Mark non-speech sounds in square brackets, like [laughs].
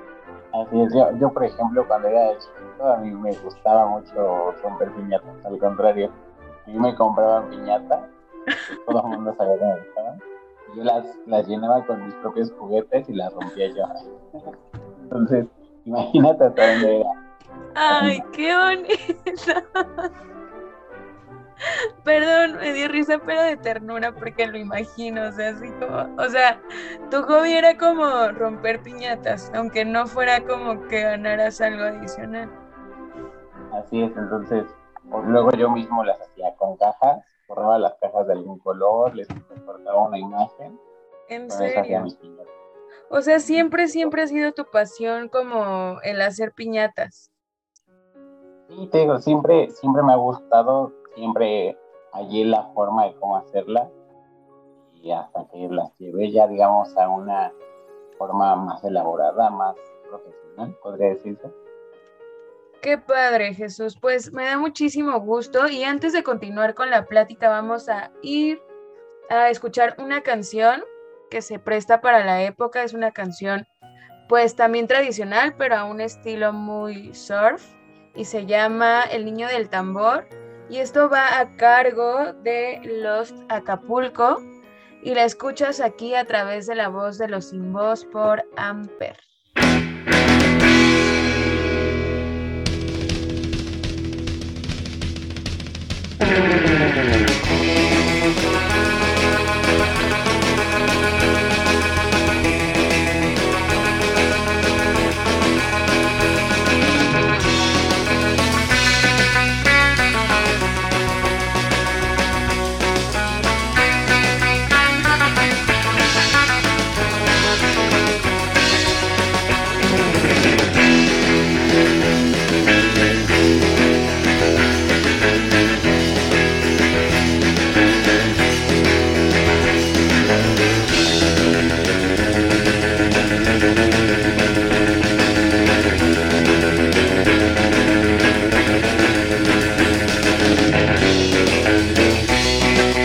Así es, yo, yo por ejemplo cuando era a mí me gustaba mucho romper piñatas, al contrario, mí me compraban piñatas, [laughs] todo el mundo sabía que me gustaban, yo las, las llenaba con mis propios juguetes y las rompía yo. Entonces, imagínate hasta dónde era. Ay, qué bonito. Perdón, me dio risa, pero de ternura porque lo imagino, o sea, así como, o sea, tu hobby era como romper piñatas, aunque no fuera como que ganaras algo adicional. Así es, entonces, luego yo mismo las hacía con cajas, borraba las cajas de algún color, les cortaba una imagen. ¿En serio? O sea, siempre, siempre ha sido tu pasión como el hacer piñatas. Sí, te digo, siempre, siempre me ha gustado siempre hallé la forma de cómo hacerla y hasta que las llevé ya, digamos, a una forma más elaborada, más profesional, podría decirse. Qué padre, Jesús. Pues me da muchísimo gusto y antes de continuar con la plática vamos a ir a escuchar una canción que se presta para la época. Es una canción pues también tradicional, pero a un estilo muy surf y se llama El Niño del Tambor y esto va a cargo de Lost Acapulco y la escuchas aquí a través de la voz de los sin voz por Amper. Thank you.